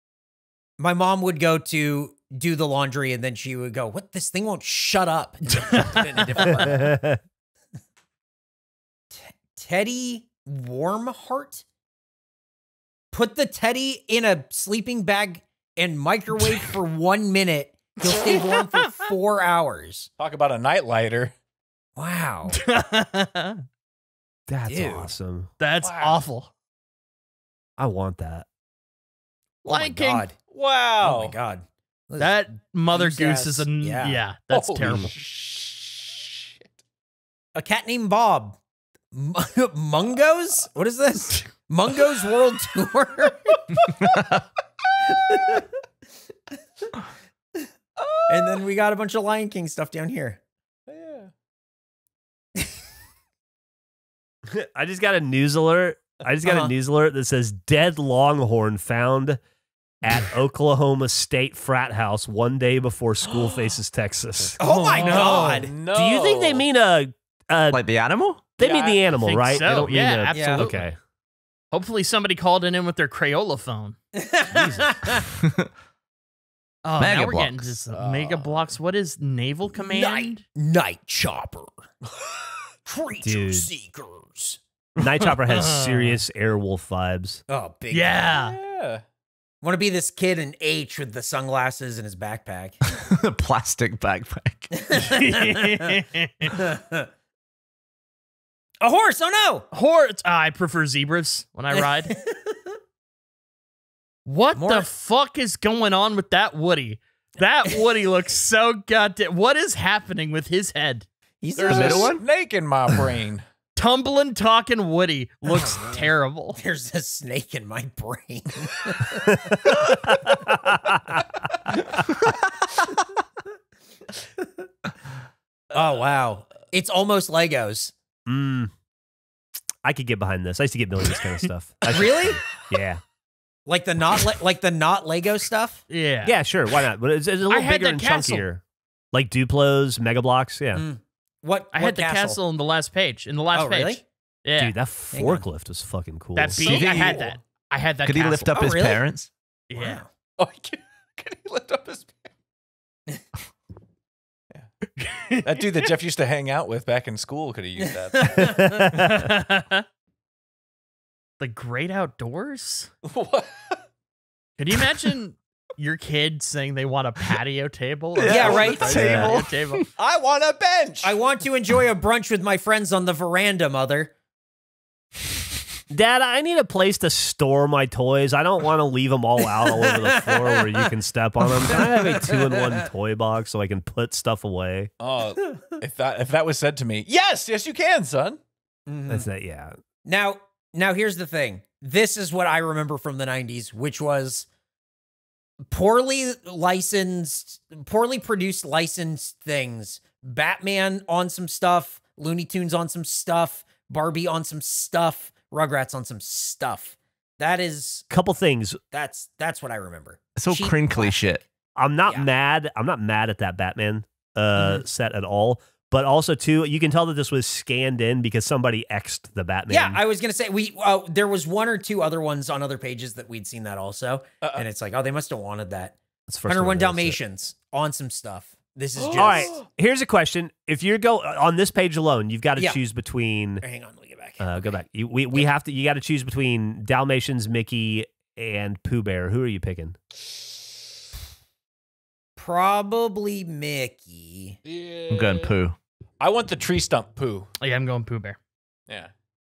My mom would go to do the laundry and then she would go, What? This thing won't shut up. And then she'd put it in a different button. Teddy Warmheart? Put the teddy in a sleeping bag and microwave for one minute. He'll stay warm for four hours. Talk about a nightlighter. Wow. That's Dude. awesome. That's Wow. awful. I want that. Oh my King. god. Wow. Oh my god. This- That Mother Goose Goose is a yeah. yeah. that's Holy terrible. Shit. a cat named Bob. M- Mungo's? What is this? Mungo's World Tour. and then we got a bunch of Lion King stuff down here. Yeah. I just got a news alert. I just got Uh-huh. a news alert that says dead longhorn found at Oklahoma State frat house one day before school faces Texas. Oh, my no. god. No. Do you think they mean a? a Like the animal? they Yeah, mean the animal, think right? so. They don't mean Yeah, a- absolutely. Okay. Hopefully somebody called it in with their Crayola phone. Oh, Mega now we're getting Blocks. to some Mega Bloks. What is Naval Command? Night, Night Chopper. Creature Dude. Seekers. Night Chopper has serious Airwolf vibes. Oh, big. Yeah. Yeah. Want to be this kid in H with the sunglasses and his backpack. The plastic backpack. a horse. Oh no. Horse. Ah, I prefer zebras when I ride. what More- the fuck is going on with that Woody? That Woody looks so goddamn. What is happening with his head? He's There's a, a one? snake in my brain. Tumbling, talking Woody looks terrible. There's a snake in my brain. oh wow. It's almost Legos. Mm. I could get behind this. I used to get millions of this kind of stuff. Should- Really? Yeah. Like the not le- like the not Lego stuff? Yeah. Yeah, sure. Why not? But it's, it's a little had bigger and castle. chunkier. Like Duplos, Mega Bloks. Yeah. Mm. What I what had the castle? in the last page. In the last Oh, page. really? Yeah. Dude, that forklift was fucking cool. that So beat. I he- had that. I had that. Could he lift up Oh, his really? parents? Yeah. Wow. Oh, can, can he lift up his parents? yeah. That dude that Jeff used to hang out with back in school could have used that. the great outdoors? what? Could you imagine your kid saying they want a patio table? or Yeah, something? right. Patio table. I want a bench. I want to enjoy a brunch with my friends on the veranda, mother. Dad, I need a place to store my toys. I don't want to leave them all out all over the floor where you can step on them. Can I have a two-in-one toy box so I can put stuff away? oh, if that if that was said to me, yes, yes, you can, son. Mm-hmm. That's that. Yeah. Now, now here's the thing. This is what I remember from the 90s, which was poorly licensed, poorly produced licensed things. Batman on some stuff, Looney Tunes on some stuff, Barbie on some stuff, Rugrats on some stuff. That is Couple things. that's that's what I remember. So Cheap crinkly plastic. shit. I'm not Yeah. mad. I'm not mad at that Batman uh, set at all. But also too, you can tell that this was scanned in because somebody xed the Batman. Yeah, I was gonna say we. Uh, there was one or two other ones on other pages that we'd seen that also, Uh-uh. and it's like, oh, they must have wanted that. That's the first 101 time I noticed it. Dalmatians on some stuff. This is just. All right. Here's a question: If you go on this page alone, you've got to Yeah. choose between. Hang on, let me get back. Uh, go back. You, we we have to. You got to choose between Dalmatians, Mickey, and Pooh Bear. Who are you picking? Probably Mickey. Yeah. I'm going poo. I want the tree stump poo. Yeah, I'm going Pooh Bear. Yeah.